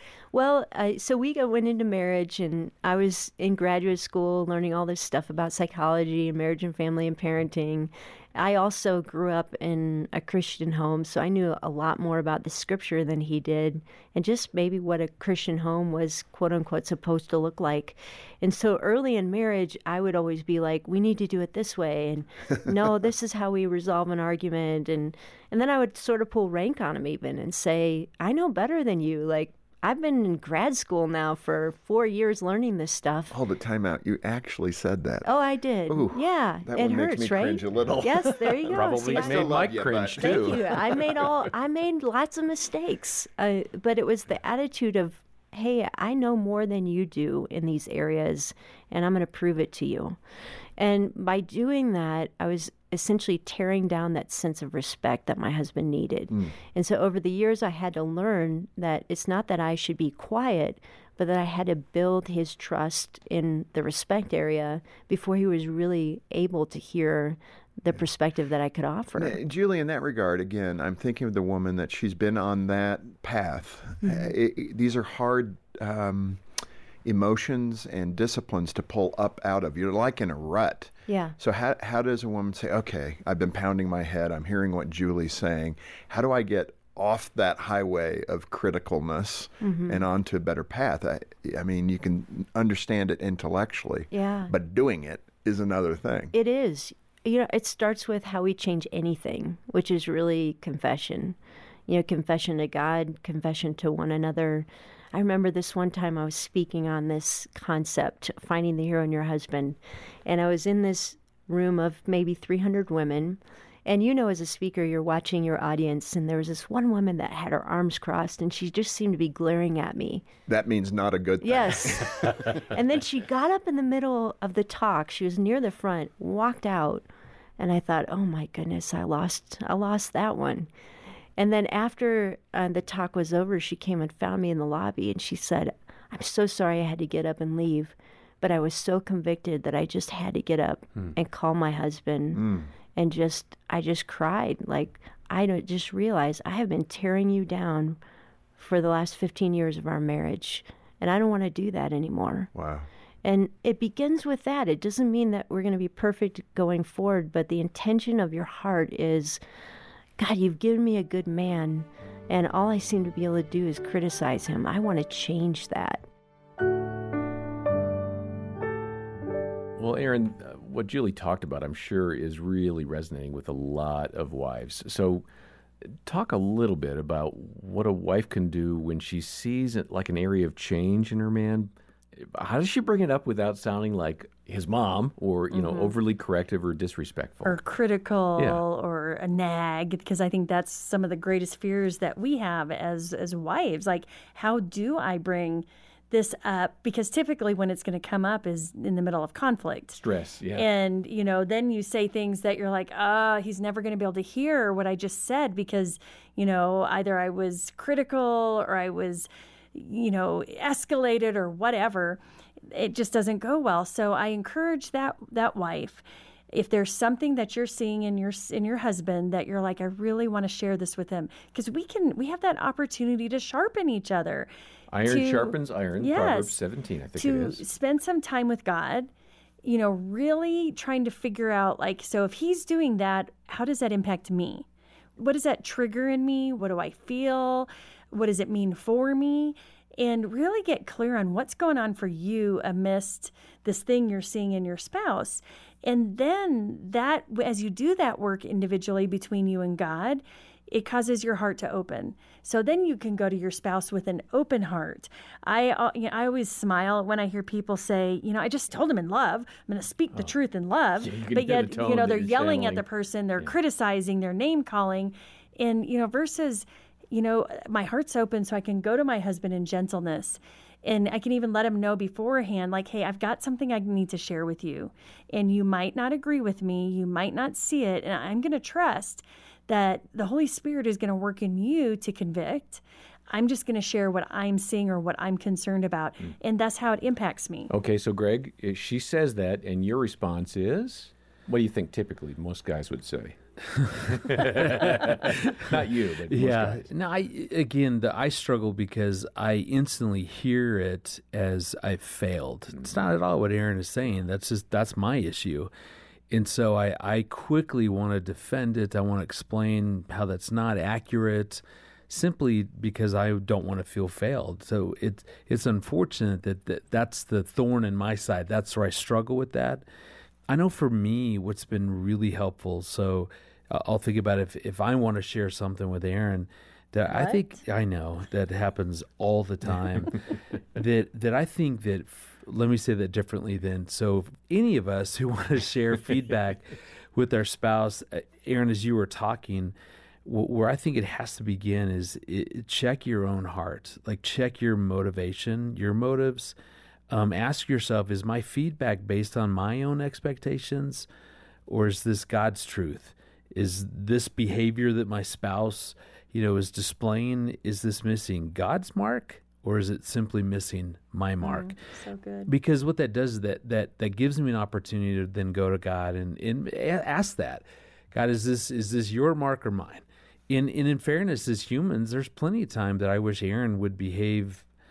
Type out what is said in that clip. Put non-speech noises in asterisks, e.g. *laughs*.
Well, I, so we went into marriage, and I was in graduate school learning all this stuff about psychology and marriage and family and parenting. I also grew up in a Christian home, so I knew a lot more about the scripture than he did, and just maybe what a Christian home was, quote unquote, supposed to look like. And so early in marriage, I would always be like, "We need to do it this way," and *laughs* "No, this is how we resolve an argument," and and then I would sort of pull rank on him even and say, "I know better than you," like. I've been in grad school now for four years learning this stuff. Hold it, time out. You actually said that. Oh, I did. Ooh, yeah, it hurts, right? cringe a little. Yes, there you *laughs* go. Probably See, I- made Mike you, cringe but- too. Thank you. I made all. *laughs* I made lots of mistakes, uh, but it was the attitude of, "Hey, I know more than you do in these areas, and I'm going to prove it to you." And by doing that, I was essentially tearing down that sense of respect that my husband needed. And so over the years, I had to learn that it's not that I should be quiet, but that I had to build his trust in the respect area before he was really able to hear the perspective that I could offer. Uh, Julie, in that regard, again, I'm thinking of the woman that she's been on that path. Uh, it- it- these are hard um, emotions and disciplines to pull up out of. You're like in a rut. Yeah. So how how does a woman say, okay, I've been pounding my head. I'm hearing what Julie's saying. How do I get off that highway of criticalness Mm-hmm. and onto a better path? I, I mean, you can understand it intellectually, Yeah. but doing it is another thing. It is. You know, it starts with how we change anything, which is really confession. You know, confession to God, confession to one another. I remember this one time I was speaking on this concept, finding the hero in your husband. And I was in this room of maybe 300 women. And you know, as a speaker, you're watching your audience, and there was this one woman that had her arms crossed, and she just seemed to be glaring at me. that means not a good thing. Yes. *laughs* and then she got up in the middle of the talk. She was near the front, walked out, and I thought, "Oh my goodness, I lost I lost that one." And then after uh, the talk was over, she came and found me in the lobby and she said, "I'm so sorry I had to get up and leave, but I was so convicted that I just had to get up and call my husband and just I just cried like I don't just realized I have been tearing you down for the last 15 years of our marriage and I don't want to do that anymore. Wow. And it begins with that. It doesn't mean that we're going to be perfect going forward, but the intention of your heart is God, you've given me a good man, and all I seem to be able to do is criticize him. I want to change that. Well, Erin, uh, what Julie talked about, I'm sure, is really resonating with a lot of wives. So, talk a little bit about what a wife can do when she sees it like an area of change in her man. How does she bring it up without sounding like his mom or, you know, overly corrective or disrespectful? or critical Yeah. or a nag because I think that's some of the greatest fears that we have as as wives. Like, how do I bring this up? Because typically, when it's going to come up is in the middle of conflict. Stress, yeah. And, you know, then you say things that you're like, ah, he's never going to be able to hear what I just said because, you know, either I was critical or I was, you know, escalated or whatever. It just doesn't go well. So I encourage that that wife if there's something that you're seeing in your in your husband that you're like I really want to share this with him because we can we have that opportunity to sharpen each other. iron to- sharpens iron. Yes. Proverbs 17, I think to it is. spend some time with God, you know, really trying to figure out like, so if he's doing that, how does that impact me? what does that trigger in me? What do I feel? What does it mean for me? And really get clear on what's going on for you amidst this thing you're seeing in your spouse. And then that, as you do that work individually between you and God, it causes your heart to open. So then you can go to your spouse with an open heart. I uh, you know, I always smile when I hear people say, you know, I just told him in love. I'm going to speak the oh. truth in love. Yeah, but yet, you know, they're yelling channeling. at the person, they're yeah. criticizing, they're name calling, and you know, versus, you know, my heart's open so I can go to my husband in gentleness and I can even let him know beforehand, like, hey, I've got something I need to share with you. And you might not agree with me, you might not see it, and I'm going to trust that the Holy Spirit is going to work in you to convict. I'm just going to share what I'm seeing or what I'm concerned about. Mm. And that's how it impacts me. Okay, so Greg, she says that, and your response is what do you think typically most guys would say? *laughs* Not you, but yeah. No, I again, the, I struggle because I instantly hear it as I failed. It's mm-hmm. not at all what Erin is saying. That's just that's my issue and so I, I quickly want to defend it. I want to explain how that's not accurate, simply because I don't want to feel failed. So it's it's unfortunate that, that that's the thorn in my side. That's where I struggle with that. I know for me, what's been really helpful. So uh, I'll think about if if I want to share something with Erin. That what? I think I know that happens all the time. *laughs* that that I think that let me say that differently then. So, any of us who *laughs* want to share feedback with our spouse, Erin, as you were talking, where I think it has to begin is it, check your own heart, like check your motivation, your motives. Um, ask yourself: Is my feedback based on my own expectations, or is this God's truth? Is this behavior that my spouse, you know, is displaying? Is this missing God's mark? or is it simply missing my mm, mark? Mm, so good. Because what that does is that that that gives me an opportunity to then go to God and, and ask that, God, is this is this your mark or mine? In, in in fairness, as humans, there's plenty of time that I wish Erin would behave